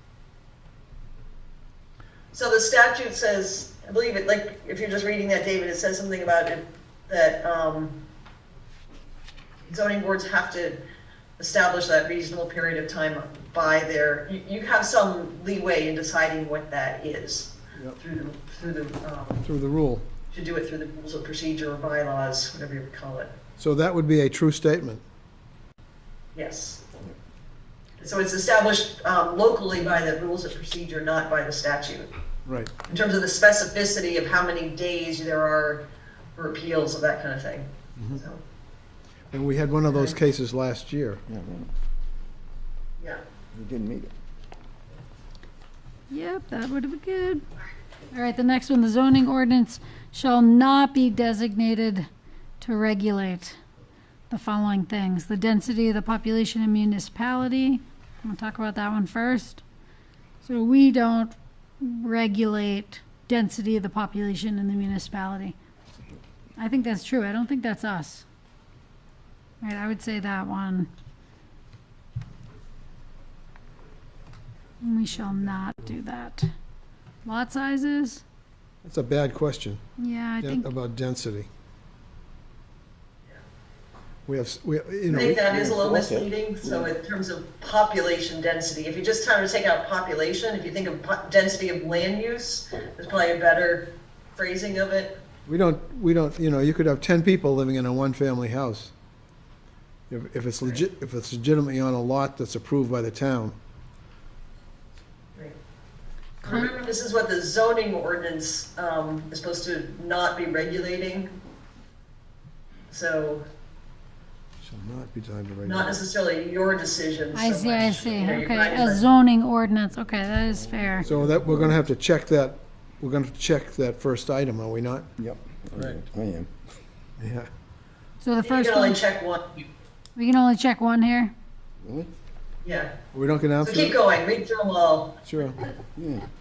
So the statute says, I believe it, like, if you're just reading that, David, it says something about it, that, um, zoning boards have to establish that reasonable period of time by their, you, you have some leeway in deciding what that is Yep. through the, through the, um, through the rule. to do it through the rules of procedure or bylaws, whatever you would call it. So that would be a true statement. Yes. So it's established um, locally by the rules of procedure, not by the statute. Right. In terms of the specificity of how many days there are for appeals of that kind of thing. Mm-hmm. So, And we had one of those cases last year. Yeah, well, yeah. we didn't meet it. Yep, that would have been good. All right, the next one, the zoning ordinance shall not be designated to regulate the following things. The density of the population in municipality, I'm gonna talk about that one first. So we don't regulate density of the population in the municipality. I think that's true, I don't think that's us. All right, I would say that one. We shall not do that. Lot sizes? That's a bad question Yeah, I yeah, think, about density. We have, s- we, you I know, think we- that is a little that's it. misleading, so in terms of population density, if you just kind of take out population, if you think of po- density of land use, there's probably a better phrasing of it. we don't, we don't, you know, you could have 10 people living in a one-family house. If if it's legit, if it's legitimately on a lot that's approved by the town. Mm-hmm. Remember, this is what the zoning ordinance um, is supposed to not be regulating. So Shall not be designed to not regulate. necessarily your decision so Mm-hmm. I see, I much. see, You know, you're okay, writing a the- zoning ordinance, okay, that is fair. So that, we're gonna have to check that, we're gonna have to check that first item, are we not? Yep. Right. I am. Yeah. So the You first can only one, check one, we can only check one here? Really? yeah. We don't get out So to keep it? going, read through them all. Sure. Yeah.